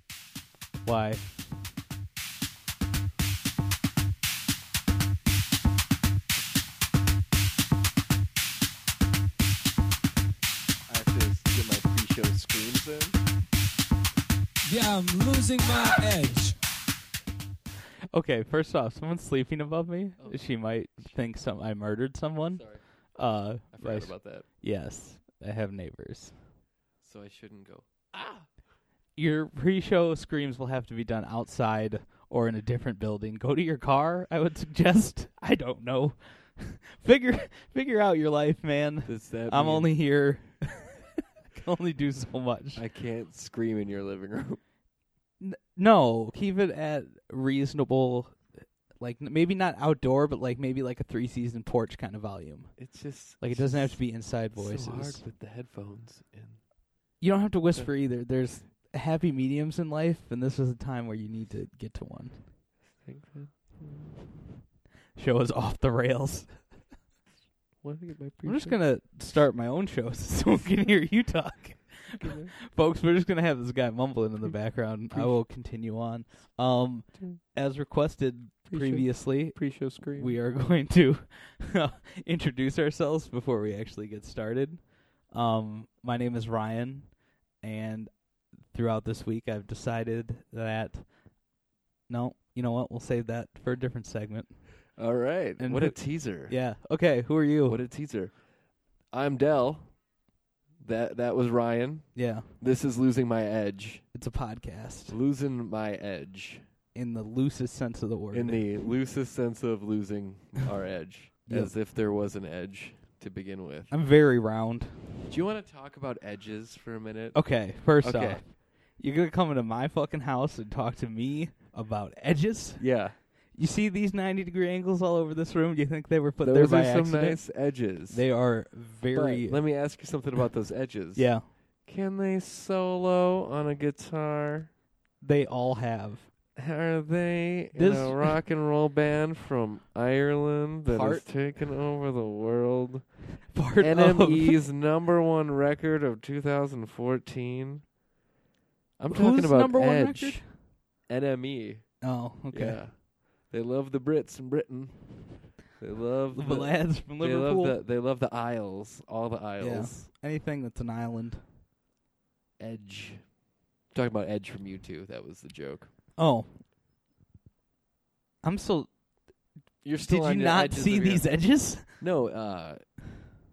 Why? I have to get my pre-show screams in. Yeah, I'm losing my edge. Okay, first off, someone's sleeping above me. Oh. She might think some I murdered someone. Sorry, Uh, I forgot yes- about that. yes, I have neighbors. So I shouldn't go. Ah, Your pre-show screams will have to be done outside or in a different building. Go to your car. I would suggest. I don't know. figure figure out your life, man. does that? I'm mean only here. I can only do so much. I can't scream in your living room. N- no, keep it at reasonable, like n- maybe not outdoor, but like maybe like a three season porch kind of volume. It's just Like it doesn't have to be inside voices. So hard with the headphones and you don't have to whisper either. There's happy mediums in life, and this is a time where you need to get to one. think that. Show is off the rails. What did I get my pre-show? I'm just gonna start my own show so someone can hear you talk, gonna. folks. We're just gonna have this guy mumbling in the Pre- background. I pre- will continue on. Um, as requested previously, pre-show scream. we are going to uh, introduce ourselves before we actually get started. Um, my name is Ryan, and throughout this week, I've decided that no, you know what? We'll save that for a different segment. All right. And what a who- teaser. Yeah. Okay. Who are you? What a teaser. I'm Dell. That that was Ryan. yeah. This is losing my edge. It's a podcast Losing my edge. in the loosest sense of the word. in the loosest sense of losing our edge, Yep. as if there was an edge to begin with. I'm very round. Do you want to talk about edges for a minute? Okay. First Okay. off, you're gonna come into my fucking house and talk to me about edges. Yeah, You see these 90 degree angles all over this room? Do you think they were put there those by are some accident? nice edges. They are But very let me ask you something about those edges. yeah. Can they solo on a guitar? They all have Are they in This- a rock and roll band from Ireland that has Part- taken over the world? part of NME's number one record of 2014. I'm talking Who's about number one Edge. record? NME. Oh, okay. Yeah. They love the Brits in Britain. They love The the, lads from they Liverpool. love the they love the Isles, all the Isles. Anything that's an island. Edge. Talking about Edge from U2, that was the joke. Oh, I'm so. You're Did still you on the not edges of see your- these e- edges? No, uh